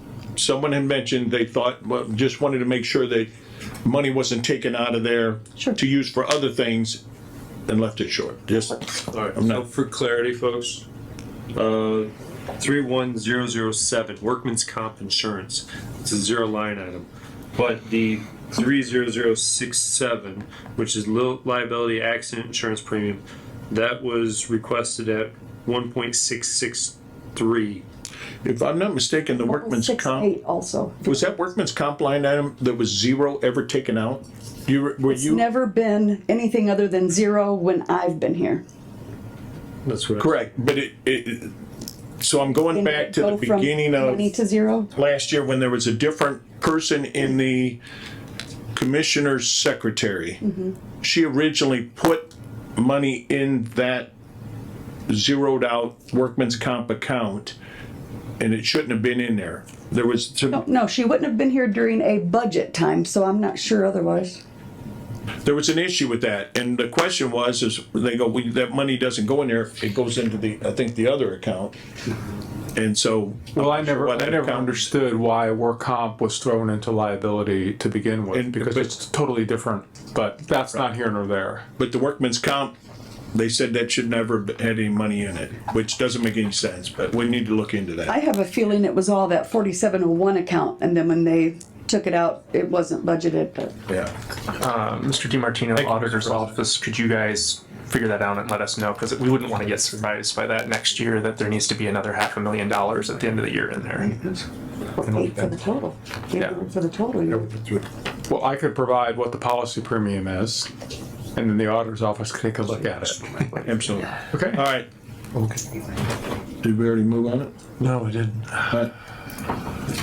someone had mentioned they thought, well, just wanted to make sure that money wasn't taken out of there Sure. to use for other things and left it short. Just, All right, I'm so not- for clarity, folks, uh, three one zero zero seven, workman's comp insurance, it's a zero line item. But the three zero zero six seven, which is li- liability accident insurance premium, that was requested at one point six six three. if I'm not mistaken, the workman's Six, comp, eight also. was that workman's comp line item that was zero ever taken out? You, were- were It's you? never been anything other than zero when I've been here. That's what. I- Correct, but it, it, so I'm going And back to the go from beginning of. Many to zero? last year when there was a different person in the commissioner's secretary. She originally put money in that zeroed out workman's comp account and it shouldn't have been in there. There was some, No, she wouldn't have been here during a budget time, so I'm not sure otherwise. there was an issue with that. And the question was, is they go, well, that money doesn't go in there. It goes into the, I think, the other account. And so. Well, I never, What I never account- understood why work comp was thrown into liability to begin with, And- because but- it's totally different, but that's not here nor there. But the workman's comp, they said that should never have had any money in it, which doesn't make any sense, but we need to look into I that. have a feeling it was all that forty-seven oh one account, and then when they took it out, it wasn't budgeted, but Yeah. Mr. DiMartino, Auditor's Office, could you guys figure that out and let us know? Because we wouldn't want to get surprised by that next year, that there needs to be another half a million dollars at the end of the year in there. eight for the total. Eight Yeah. For the total, you- Well, I could provide what the policy premium is, and then the auditor's office could take a look at it. Absolutely. Okay. All right. Did we already move on it? No, we didn't. I